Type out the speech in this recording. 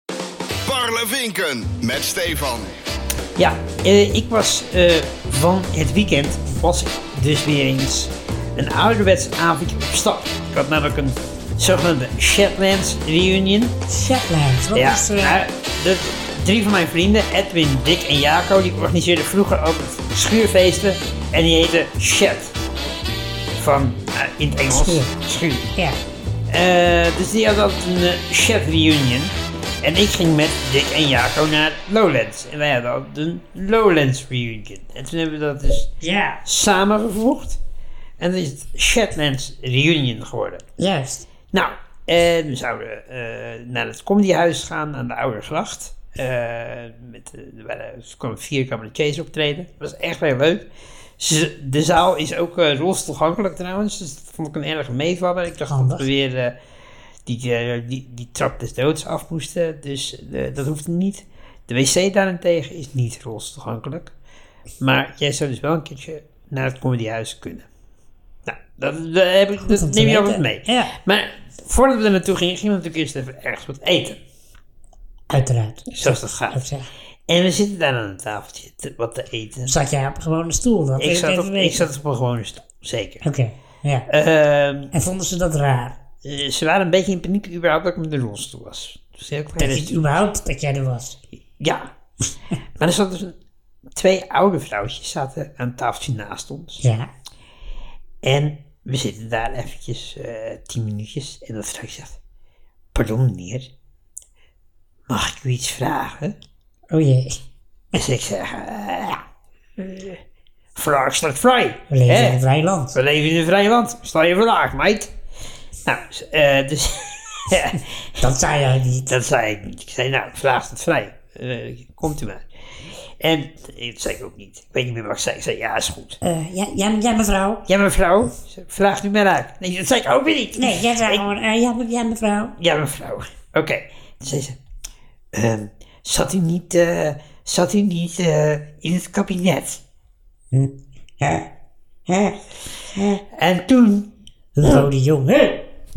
Parlevinken met Stefan. Ja, eh, ik was eh, van het weekend, was ik dus weer eens een ouderwets avondje op stap. Ik had namelijk een zogenaamde Shetlands reunion. Shetlands, wat Ja, is... eh, nou, dat, drie van mijn vrienden, Edwin, Dick en Jaco, die organiseerden vroeger ook schuurfeesten en die heten Shet. Van, eh, in het Engels, Schuur. schuur. ja. Eh, dus die had altijd een eh, Shet reunion. En ik ging met Dick en Jaco naar Lowlands. En wij hadden altijd een Lowlands reunion. En toen hebben we dat dus Ja, samengevoegd. En dat is het Shetlands reunion geworden. juist. Nou, en we zouden eh, naar het comedyhuis gaan aan de Oude Gracht. Eh, met, eh, er waren- er kwamen vier cabaretiers optreden. Dat was echt heel leuk. Ze- de zaal is ook eh rolstoelgankelijk trouwens. Dus dat vond ik een erg meevaller. Ik dacht dat Handig. we weer eh, die, eh, die, die trap des doods af moesten. Dus eh, dat hoefde niet. De wc daarentegen is niet rolstoelgankelijk. Maar jij zou dus wel een keertje naar het comedyhuis kunnen. Nou, dat, dat, heb ik, om dat te Dus neem je altijd weten. mee. Ja. Maar voordat we er naartoe gingen, gingen we natuurlijk eerst even ergens wat eten. Uiteraard. Zoals dat Zou ik gaat. zeggen. En we zitten daar aan een tafeltje te- wat te eten. Zat jij op een gewone stoel? Dat wil Ik ik zat, even op, weten. ik zat op een gewone stoel, zeker. Oké, ja. Ehm, En vonden ze dat raar? eh, ze waren een beetje in paniek überhaupt dat ik met een rolstoel was. Dus heel klein. Dat je überhaupt dat jij er was? Ja. maar er zat dus een, twee oude vrouwtjes zaten aan een tafeltje naast ons. Ja. En we zitten daar eventjes eh, tien minuutjes. En dat vrouwtje zegt, pardon meneer, mag ik u iets vragen? Oh jee. Dus ik zeg, eh, ja, eh, vraag staat vrij. We leven hè? in een vrij land. We leven in een vrij land. Stel je vraag, meid. Nou, s- eh, dus Ja, Dat zei jij niet. dat zei ik niet. Ik zei, nou, ik vraag het vrij. Eh, komt u maar. En eh, dat zei ik ook niet. Ik weet niet meer wat ik zei. Ik zei, ja, is goed. Eh, ja, ja, ja, mevrouw. Ja, mevrouw, vraag nu maar uit. Nee, dat zei ik ook weer niet. Nee, jij zei Ik- gewoon, eh, ja, me- ja, mevrouw. Ja, mevrouw. Oké. Toen zei ze, ehm, zat u niet, eh, zat u niet eh, in het kabinet? Ja. En toen, Rode jongen.